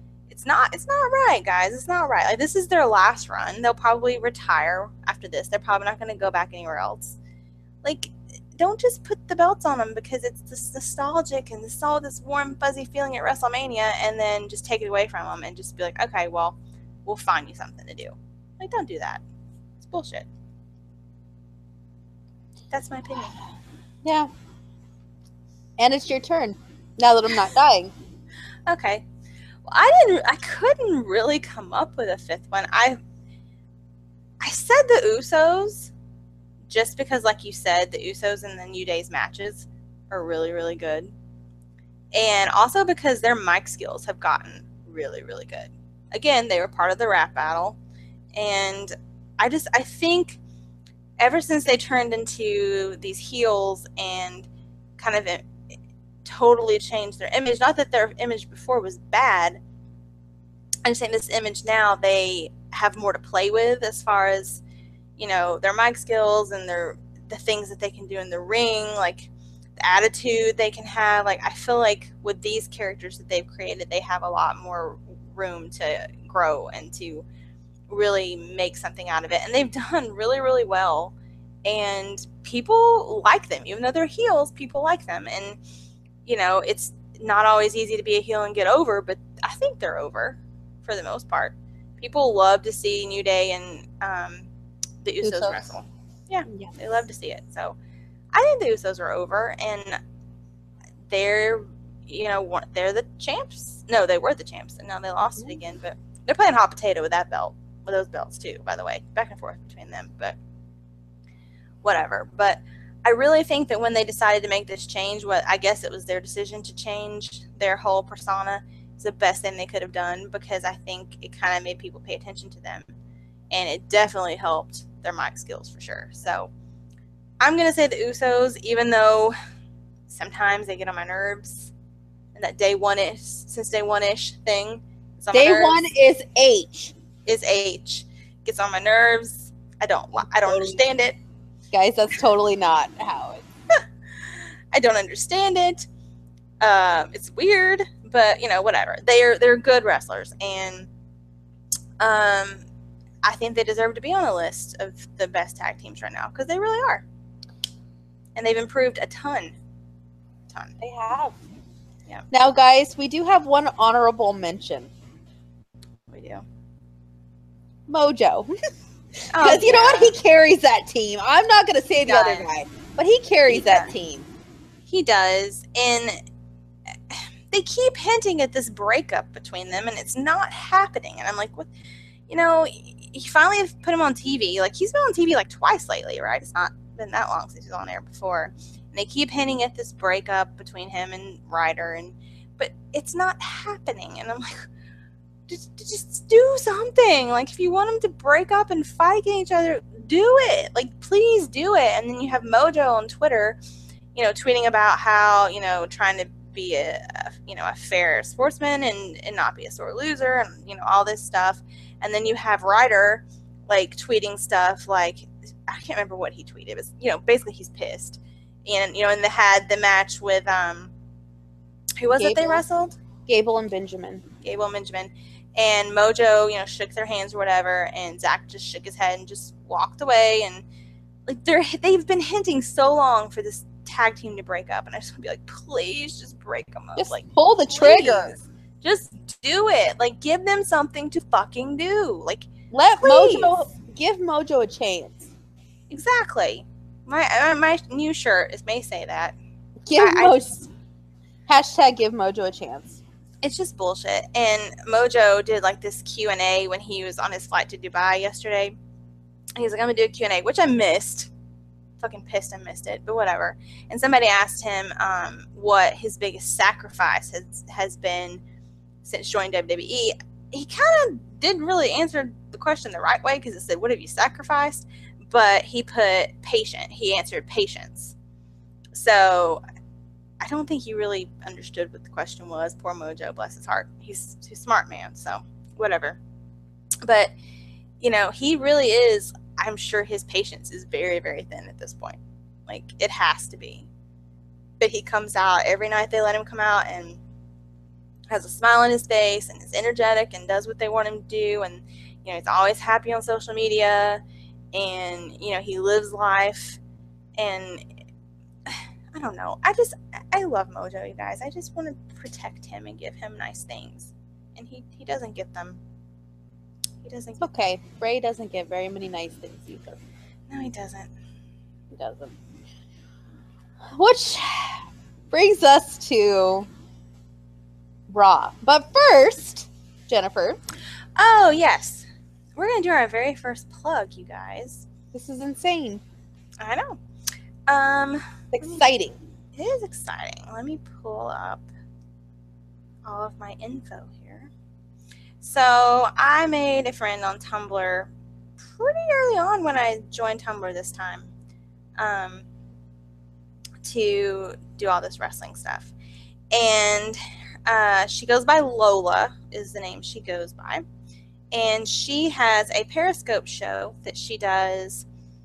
it's not it's not right guys it's not right like this is their last run they'll probably retire after this they're probably not going to go back anywhere else like don't just put the belts on them because it's this nostalgic and this all this warm fuzzy feeling at wrestlemania and then just take it away from them and just be like okay well we'll find you something to do like don't do that it's bullshit that's my opinion Yeah. And it's your turn. Now that I'm not dying. Okay. Well, I didn't. I couldn't really come up with a fifth one. I I said the Usos, just because, like you said, the Usos and the New Day's matches are really, really good, and also because their mic skills have gotten really, really good. Again, they were part of the rap battle, and I just I think ever since they turned into these heels and kind of totally changed their image. Not that their image before was bad. I'm just saying this image now they have more to play with as far as you know their mic skills and their the things that they can do in the ring. Like the attitude they can have. Like I feel like with these characters that they've created, they have a lot more room to grow and to really make something out of it. And they've done really, really well. And people like them, even though they're heels. People like them, and you know it's not always easy to be a heel and get over, but I think they're over for the most part. People love to see New Day and um, the Usos, Usos. wrestle. Yeah, Yes. they love to see it. So I think the Usos are over, and they're you know one- they're the champs. No, they were the champs, and now they lost it again. But they're playing hot potato with that belt, with those belts too. By the way, back and forth between them, but whatever. But I really think that when they decided to make this change, what I guess it was their decision to change their whole persona is the best thing they could have done because I think it kind of made people pay attention to them, and it definitely helped their mic skills for sure. So I'm gonna say the Usos, even though sometimes they get on my nerves, and that day one ish since day one ish thing. is on my Day nerves one is H. is age gets on my nerves. I don't li- I don't understand it. Guys, that's totally not how it. I don't understand it. Um, it's weird, but you know whatever. They're they're good wrestlers, and um, I think they deserve to be on the list of the best tag teams right now because they really are, and they've improved a ton, ton. They have. Yeah. Now, guys, we do have one honorable mention We do. Mojo. Oh, Because you know what? yeah. He carries that team. I'm not going to say the other does. guy, but he carries He that does. team. He does. And they keep hinting at this breakup between them, and it's not happening. And I'm like, what? You know, he finally have put him on TV. Like, he's been on TV like twice lately, right? It's not been that long since he was on there before. And they keep hinting at this breakup between him and Ryder, and but it's not happening. And I'm like, just, just do something. Like, if you want them to break up and fight against each other, do it. Like, please do it. And then you have Mojo on Twitter you know, tweeting about how you know trying to be a, a you know a fair sportsman and and not be a sore loser and you know all this stuff, and then you have Ryder like tweeting stuff like I can't remember what he tweeted, but you know basically he's pissed, and you know and they had the match with um who was it they Gable. wrestled Gable and Benjamin. Gable and Benjamin. And Mojo, you know, shook their hands or whatever, and Zach just shook his head and just walked away. And like they're they've been hinting so long for this tag team to break up, and I just want to be like, please, just break them up. Just like pull the trigger. please, just do it. Like give them something to fucking do. Like Let Please. Mojo give Mojo a chance. exactly. My uh, my new shirt is may say that Give I- I Mojo. just- Hashtag give Mojo a chance. it's just bullshit. And Mojo did like this Q and A when he was on his flight to Dubai yesterday. And He's like, I'm gonna do a Q and A, which I missed. Fucking pissed, I missed it, but whatever. And somebody asked him um, what his biggest sacrifice has has been since joining WWE. He kind of didn't really answer the question the right way because it said, "What have you sacrificed?" But he put patient. He answered patience. So I don't think he really understood what the question was. Poor Mojo, bless his heart. He's he's a smart man, so whatever. But you know, he really is. I'm sure his patience is very, very thin at this point. Like it has to be. But he comes out every night. They let him come out and has a smile on his face and is energetic and does what they want him to do. And you know, he's always happy on social media. And you know, he lives life. And I don't know. I just I- I love Mojo, you guys. I just want to protect him and give him nice things, and he he doesn't get them. He doesn't. It's okay. Bray doesn't get very many nice things either. No, he doesn't. He doesn't. Which brings us to Raw. But first, Jennifer, Oh yes, we're gonna do our very first plug, you guys. this is insane. I know. Um, It's exciting. it is exciting. Let me pull up all of my info here. So I made a friend on Tumblr pretty early on when I joined Tumblr this time um, to do all this wrestling stuff. And uh, she goes by Lola, is the name she goes by. And she has a Periscope show that she does